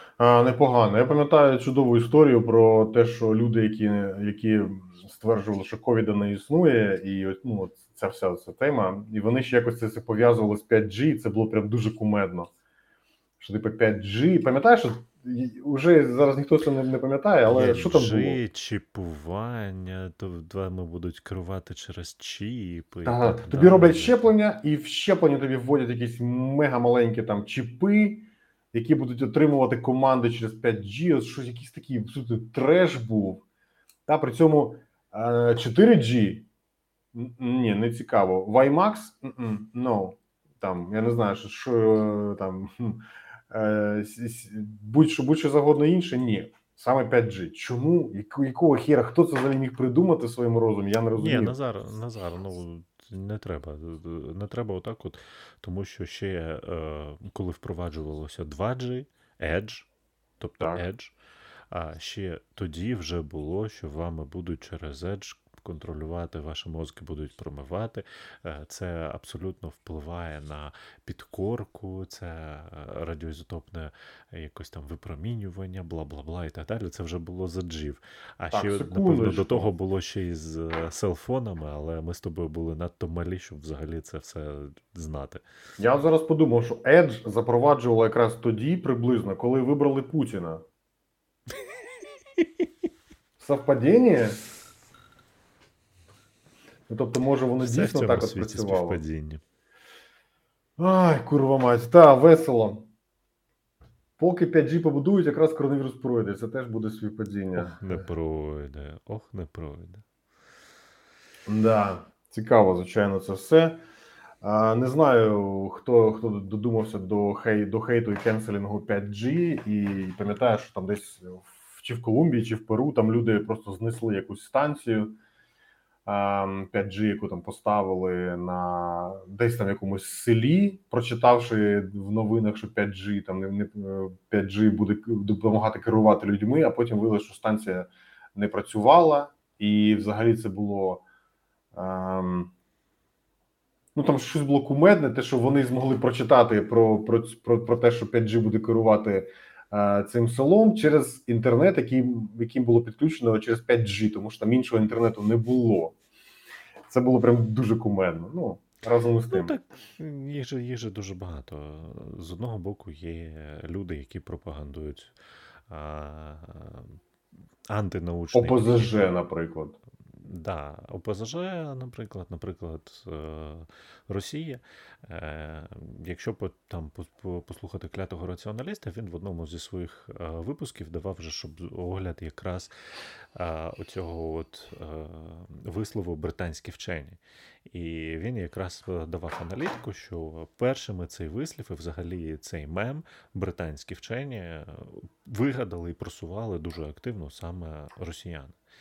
А, непогано. Я пам'ятаю чудову історію про те, що люди, які, які стверджували, що ковіда не існує, і ну, ця вся ця тема, і вони ще якось це все пов'язували з 5G, і це було прям дуже кумедно. Що типу 5G. Пам'ятаєш, уже зараз ніхто це не, пам'ятає, але що там було? Чіпування, то вами будуть керувати через чіпи. Ага, так тобі далі. роблять щеплення, і в щеплення тобі вводять якісь мега маленькі там чіпи, які будуть отримувати команди через 5G. От щось якийсь такий абсолютно треш був. Та при цьому е, 4G ні, не цікаво. М-м, no. Там, я не знаю, що, що е, там е, будь-що, будь-що загодно інше, ні. Саме 5G. Чому? Якого хера? Хто це взагалі міг придумати в своєму розумі? Я не розумію. Ні. Назар, Назар, ну не треба. Не треба отак, от, тому що ще е, коли впроваджувалося 2G, Edge, тобто Так. Edge, а ще тоді вже було, що вами будуть через Edge контролювати, ваші мозки будуть промивати. Е, Це абсолютно впливає на підкорку, це е, радіоізотопне якось там випромінювання, бла бла бла і так далі. Це вже було за джів. А Так, ще, напевно, до того було ще й з е, селфонами, але ми з тобою були надто малі, щоб взагалі це все знати. Я зараз подумав, що Edge запроваджувала якраз тоді, приблизно, коли вибрали Путіна. Совпадіння? Ну, тобто, може, воно Все в дійсно цьому так от працювало. Ай, курва мать, та, весело. Поки 5G побудують, якраз коронавірус пройде. Це теж буде співпадіння. Ох, не пройде, ох, не пройде. Да, цікаво, звичайно, це все. Не знаю, хто, хто додумався до, хей, до хейту і кенселінгу 5G, і пам'ятаю, що там десь чи в Колумбії, чи в Перу там люди просто знесли якусь станцію 5G, яку там поставили на десь там якомусь селі, прочитавши в новинах, що 5G там не, не 5G буде допомагати керувати людьми, а потім виявилося, що станція не працювала, і взагалі це було. Ем, ну там щось було кумедне, те, що вони змогли прочитати про про, про, про те, що 5G буде керувати е, цим селом через інтернет, який, яким було підключено через 5G, тому що там іншого інтернету не було. Це було прям дуже кумедно. Ну, разом з Ну тим. так, їх же, їх же дуже багато. З одного боку, є люди, які пропагандують а, антинаучний ОПЗЖ, наприклад. Да, ОПЗЖ, наприклад, наприклад, е, Росія. Е, Якщо там послухати клятого раціоналіста, він в одному зі своїх е, випусків давав вже щоб огляд якраз оцього от вислову британські вчені. І він якраз давав аналітику, що першими цей вислів і взагалі цей мем британські вчені вигадали і просували дуже активно саме росіяни.